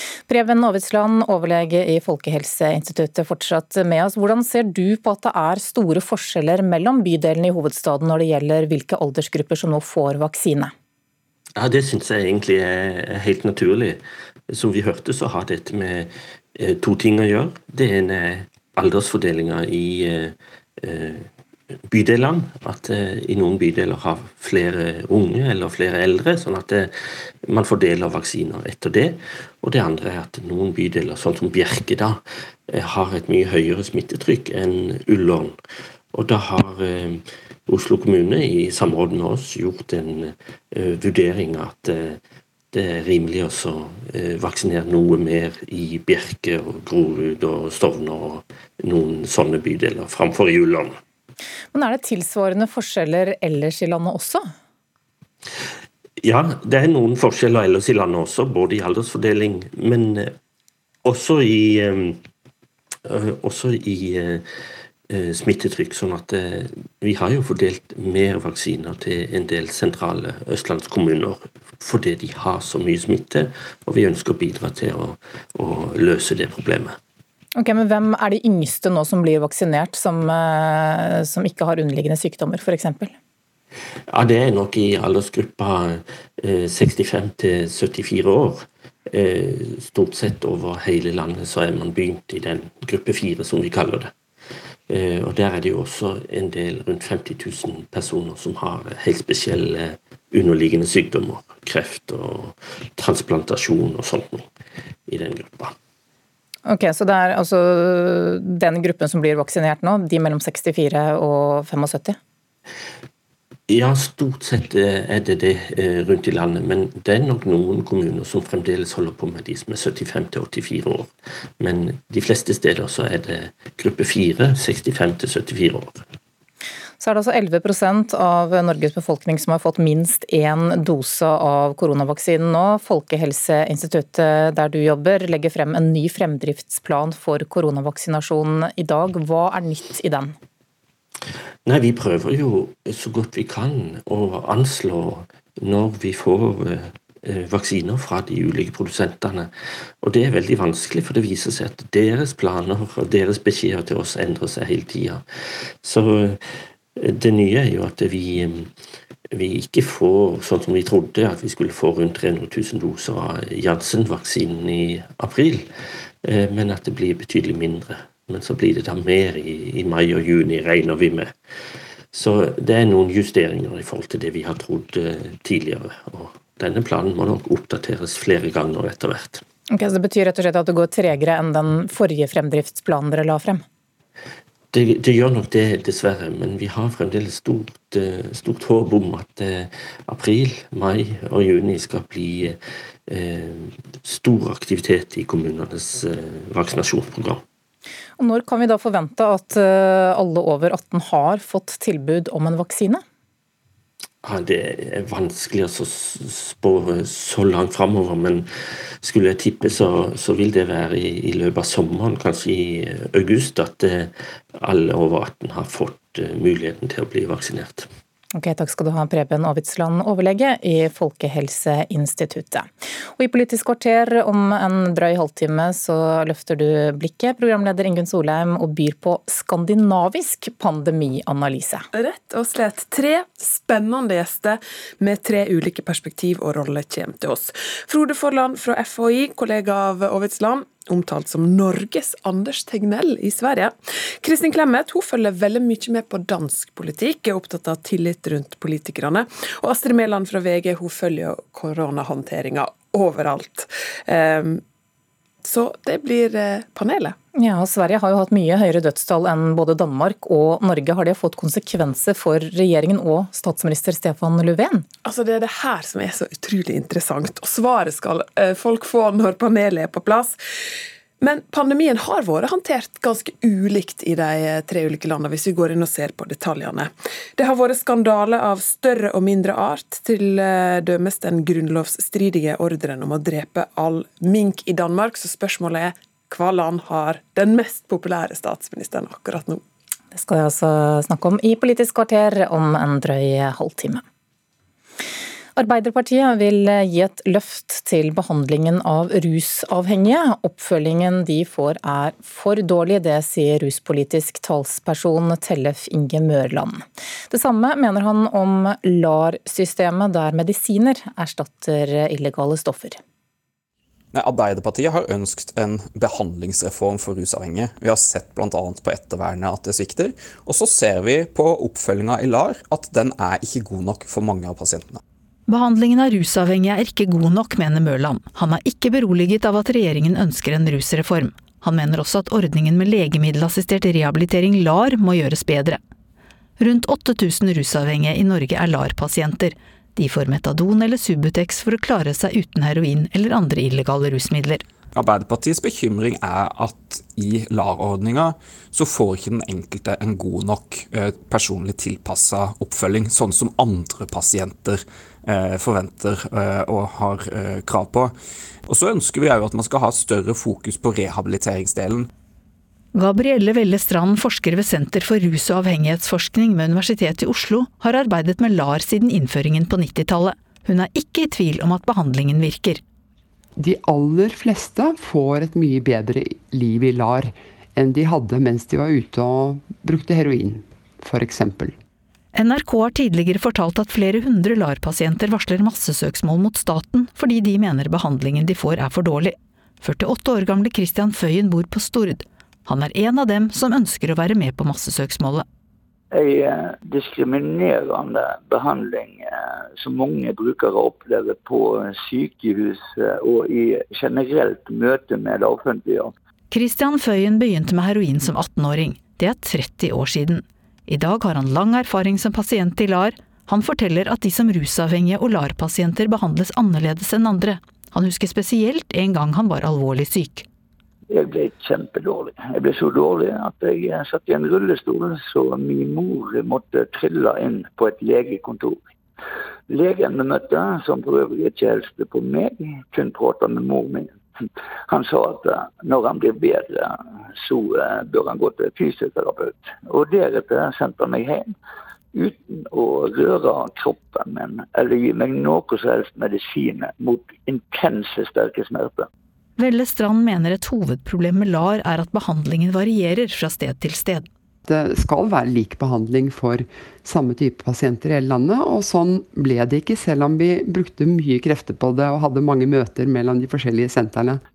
Preben Aavitsland, overlege i Folkehelseinstituttet, fortsatt med oss. Hvordan ser du på at det er store forskjeller mellom bydelene i hovedstaden når det gjelder hvilke aldersgrupper som nå får vaksine? Ja, Det syns jeg egentlig er helt naturlig. Som vi hørte, så har dette med eh, to ting å gjøre. Det ene er aldersfordelinga i eh, bydelene. At eh, i noen bydeler har flere unge eller flere eldre, sånn at eh, man fordeler vaksiner etter det. Og det andre er at noen bydeler, sånn som Bjerke, da, eh, har et mye høyere smittetrykk enn Ullern. Og da har Oslo kommune i samråd med oss gjort en vurdering at det er rimelig å vaksinere noe mer i Bjerke og Grorud og Stovner og noen sånne bydeler, framfor i Ullern. Men er det tilsvarende forskjeller ellers i landet også? Ja, det er noen forskjeller ellers i landet også, både i aldersfordeling, men eh, også i, eh, også i eh, smittetrykk. sånn at vi har jo fordelt mer vaksiner til en del sentrale østlandskommuner fordi de har så mye smitte, og vi ønsker å bidra til å, å løse det problemet. Ok, men Hvem er de yngste nå som blir vaksinert, som, eh, som ikke har underliggende sykdommer f.eks.? Ja, Det er nok i aldersgruppa 65 eh, til 74 år. Eh, stort sett over hele landet så er man begynt i den gruppe fire, som vi kaller det. Og Der er det jo også en del, rundt 50 000 personer, som har helt spesielle underliggende sykdommer. Kreft og transplantasjon og sånt noe i den gruppa. Ok, Så det er altså den gruppen som blir vaksinert nå, de mellom 64 og 75? Ja, stort sett eh, er det det eh, rundt i landet. Men det er nok noen kommuner som fremdeles holder på med de som er 75 til 84 år. Men de fleste steder så er det gruppe 4, 65 til 74 år så er det altså 11% av Norges befolkning som har fått minst én dose av koronavaksinen nå. Folkehelseinstituttet der du jobber legger frem en ny fremdriftsplan for koronavaksinasjon i dag. Hva er nytt i den? Nei, Vi prøver jo så godt vi kan å anslå når vi får eh, vaksiner fra de ulike produsentene. Og det er veldig vanskelig, for det viser seg at deres planer og deres beskjeder til oss endrer seg hele tida. Så det nye er jo at vi, vi ikke får, sånn som vi trodde, at vi skulle få rundt 300 000 doser av Janssen-vaksinen i april, eh, men at det blir betydelig mindre. Men så blir det da mer i, i mai og juni, regner vi med. Så det er noen justeringer i forhold til det vi har trodd eh, tidligere. og Denne planen må nok oppdateres flere ganger etter hvert. Ok, så Det betyr rett og slett at det går tregere enn den forrige fremdriftsplanen dere la frem? Det, det, gjør nok det, dessverre. Men vi har fremdeles stort, eh, stort håp om at eh, april, mai og juni skal bli eh, stor aktivitet i kommunenes vaksinasjonsprogram. Og når kan vi da forvente at alle over 18 har fått tilbud om en vaksine? Ja, det er vanskelig å spå så langt framover, men skulle jeg tippe, så, så vil det være i, i, løpet av sommeren, kanskje i august, at eh, alle over 18 har fått uh, muligheten til å bli vaksinert. Ok, Takk skal du ha, Preben Aavitsland, overlege i Folkehelseinstituttet. Og I Politisk kvarter om en drøy halvtime så løfter du blikket, programleder Ingunn Solheim, og byr på skandinavisk pandemianalyse. Rett og slett. Tre spennende gjester med tre ulike perspektiv og roller kommer til oss. Frode Forland fra FHI, kollega av Aavitsland omtalt som Norges Anders Tegnell i Sverige. Kristin Clemet hun følger veldig mye med på dansk politikk, er opptatt av tillit rundt politikerne. Og Astrid Mæland fra VG hun følger koronahåndteringa overalt. Um, så det blir eh, panelet. Ja, Sverige har jo hatt mye høyere dødstall enn både Danmark og Norge. Har det fått konsekvenser for regjeringen og statsminister Stefan Löfven? Altså, Det er det her som er så utrolig interessant, og svaret skal eh, folk få når panelet er på plass. Men pandemien har vært håndtert ganske ulikt i de eh, tre ulike landene, hvis vi går inn og ser på detaljene. Det har vært skandaler av større og mindre art, til eh, dømes den grunnlovsstridige ordren om å drepe all mink i Danmark. Så spørsmålet er hva land har den mest populære statsministeren akkurat nå? Det skal jeg altså snakke om i Politisk kvarter om en drøy halvtime. Arbeiderpartiet vil gi et løft til behandlingen av rusavhengige. Oppfølgingen de får er for dårlig, det sier ruspolitisk talsperson Tellef Inge Mørland. Det samme mener han om LAR-systemet, der medisiner erstatter illegale stoffer. Arbeiderpartiet har ønsket en behandlingsreform for rusavhengige. Vi har sett bl.a. på ettervernet at det svikter. Og så ser vi på oppfølginga i LAR at den er ikke god nok for mange av pasientene. Behandlingen av rusavhengige er ikke god nok, mener Mørland. Han er ikke beroliget av at regjeringen ønsker en rusreform. Han mener også at ordningen med legemiddelassistert rehabilitering, LAR, må gjøres bedre. Rundt 8000 rusavhengige i Norge er LAR-pasienter. De får metadon eller Subutex for å klare seg uten heroin eller andre illegale rusmidler. Arbeiderpartiets bekymring er at i LAR-ordninga så får ikke den enkelte en god nok eh, personlig tilpassa oppfølging, sånn som andre pasienter forventer eh, og har krav på. Og så ønsker vi òg at man skal ha større fokus på rehabiliteringsdelen. Gabrielle Velle Strand, forsker ved Senter for rus- og avhengighetsforskning ved Universitetet i Oslo, har arbeidet med LAR siden innføringen på 90-tallet. Hun er ikke i tvil om at behandlingen virker de aller fleste får et mye bedre liv i LAR enn de hadde mens de var ute og brukte heroin, f.eks. NRK har tidligere fortalt at flere hundre LAR-pasienter varsler massesøksmål mot staten fordi de mener behandlingen de får er for dårlig. 48 år gamle Christian Føyen bor på Stord. Han er en av dem som ønsker å være med på massesøksmålet en eh, diskriminerende behandling eh, som mange brukere opplever på sykehus eh, og i generelt møte med det offentlige. Christian Føyen begynte med heroin som 18-åring. Det er 30 år siden. I dag har han lang erfaring som pasient i LAR. Han forteller at de som rusavhengige og LAR-pasienter behandles annerledes enn andre. Han husker spesielt en gang han var alvorlig syk. Jeg ble kjempedårlig. Jeg ble så dårlig at jeg satt i en rullestol så min mor måtte trille inn på et legekontor. Legen vi møtte, som for øvrig ikke kjæreste på meg, kun prata med mor min. Han sa at eh, når han blir bedre, så eh, bør han gå til fysioterapeut. Og deretter sendte han meg hjem uten å røre kroppen min eller gi meg noe som helst medisiner mot intense, sterke smerter. Velle Strand mener et hovedproblem med LAR er at behandlingen varierer fra sted til sted. Det skal være lik behandling for samme type pasienter i hele landet, og sånn ble det ikke, selv om vi brukte mye krefter på det og hadde mange møter mellom de forskjellige sentrene.